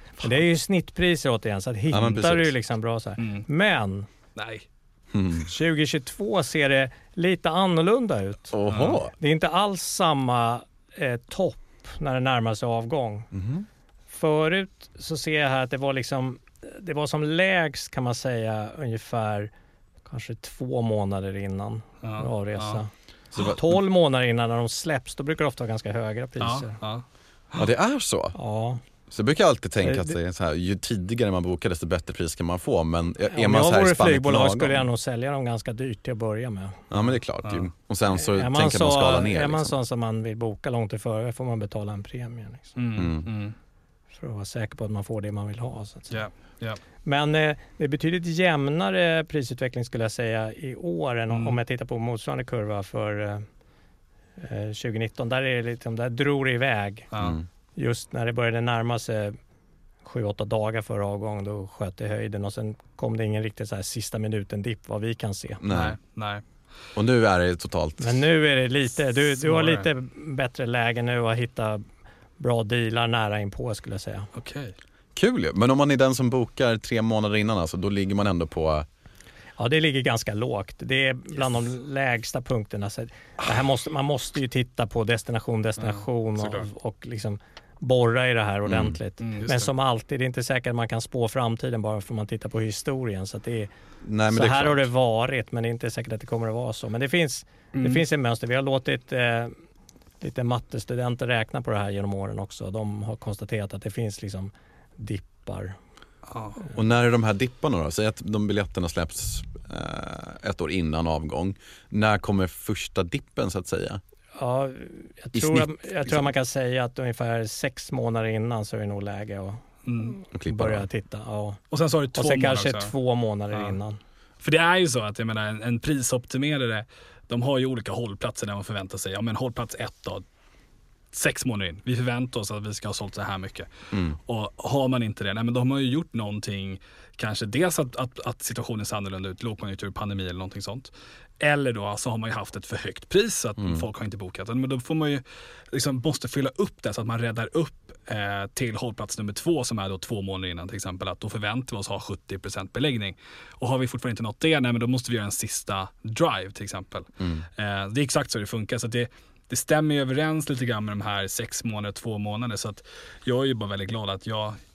Men det är ju snittpriser återigen, så att Ja, hittar du precis. liksom bra så här. Mm. Men Nej. Mm. 2022 ser det lite annorlunda ut. Oho. Det är inte alls samma eh, topp när det närmar sig avgång. Mhm. Förut så ser jag här att det var liksom, det var som lägst kan man säga ungefär kanske två månader innan Ja. avresa. Så vad- 12 månader innan när de släpps, då brukar det ofta vara ganska höga Ja. priser. Ja. Ja det är så. Ja. Så jag brukar alltid tänka Eh, att det- det är så här, ju tidigare man bokar desto bättre pris kan man få. Men är Om man så jag här i vore spannet flygbolag lagom? skulle jag nog sälja dem ganska dyrt till att börja med. Ja men det är klart Ja. Och sen så tänker man, skala ner. är man liksom. sån som man vill boka långt i förväg får man betala en premie. Liksom, Mm. Mm. För att vara säker på att man får det man vill ha. Så att säga. Ja. Men eh, det är betydligt jämnare prisutveckling skulle jag säga i år än om- Mm. om jag tittar på motsvarande kurva för eh, eh, 2019. Där, är det liksom, där drog det iväg. Mm. Just när det började närma sig 7-8 dagar före avgång då sköt det höjden och sen kom det ingen riktigt så här sista minuten dipp vad vi kan se. Nej. Nej. Nej. Och nu är det totalt... Men nu är det lite, du, du har lite bättre läge nu att hitta bra dealar nära inpå skulle jag säga. Okej. Kul ju. Men om man är den som bokar tre månader innan alltså, då ligger man ändå på... Ja, det ligger ganska lågt. Det är bland de lägsta punkterna. Så här måste, man måste ju titta på destination, destination såklart. och, och liksom borra i det här ordentligt. Mm, just Men som alltid, det är inte säkert att man kan spå framtiden bara för att man tittar på historien. Så, det är, Nej men så det är här har det varit, men det är inte säkert att det kommer att vara så. Men det finns, Mm. det finns ett mönster. Vi har låtit eh, lite mattestudenter räkna på det här genom åren också. De har konstaterat att det finns liksom dippar. Ja. Och när är de här dipparna då? Säg att de biljetterna släpps eh, ett år innan avgång. När kommer första dippen så att säga? Ja, jag tror, snitt, att, jag tror liksom. att man kan säga att ungefär sex månader innan så är det nog läge att Mm. Börja då? titta. Ja. Och sen så har du två Och sen månader kanske också. två månader Ja. innan. För det är ju så att jag menar, en, en prisoptimerare, de har ju olika hållplatser där man förväntar sig. Ja men hållplats ett då, sex månader in. Vi förväntar oss att vi ska ha sålt så här mycket. Mm. Och har man inte det, nej men de har ju gjort någonting, kanske dels att, att, att situationen ser annorlunda ut, lågkonjunktur, pandemi eller någonting sånt. Eller då så har man ju haft ett för högt pris så att Mm. folk har inte bokat. Men då får man ju, liksom måste fylla upp det så att man räddar upp eh, till hållplats nummer två som är då två månader innan till exempel. Att då förväntar vi oss ha 70% beläggning. Och har vi fortfarande inte nått det, nej men då måste vi göra en sista drive till exempel. Mm. Eh, det är exakt så det funkar. Så det, det stämmer ju överens lite grann med de här sex månader, två månader. Så att jag är ju bara väldigt glad att jag,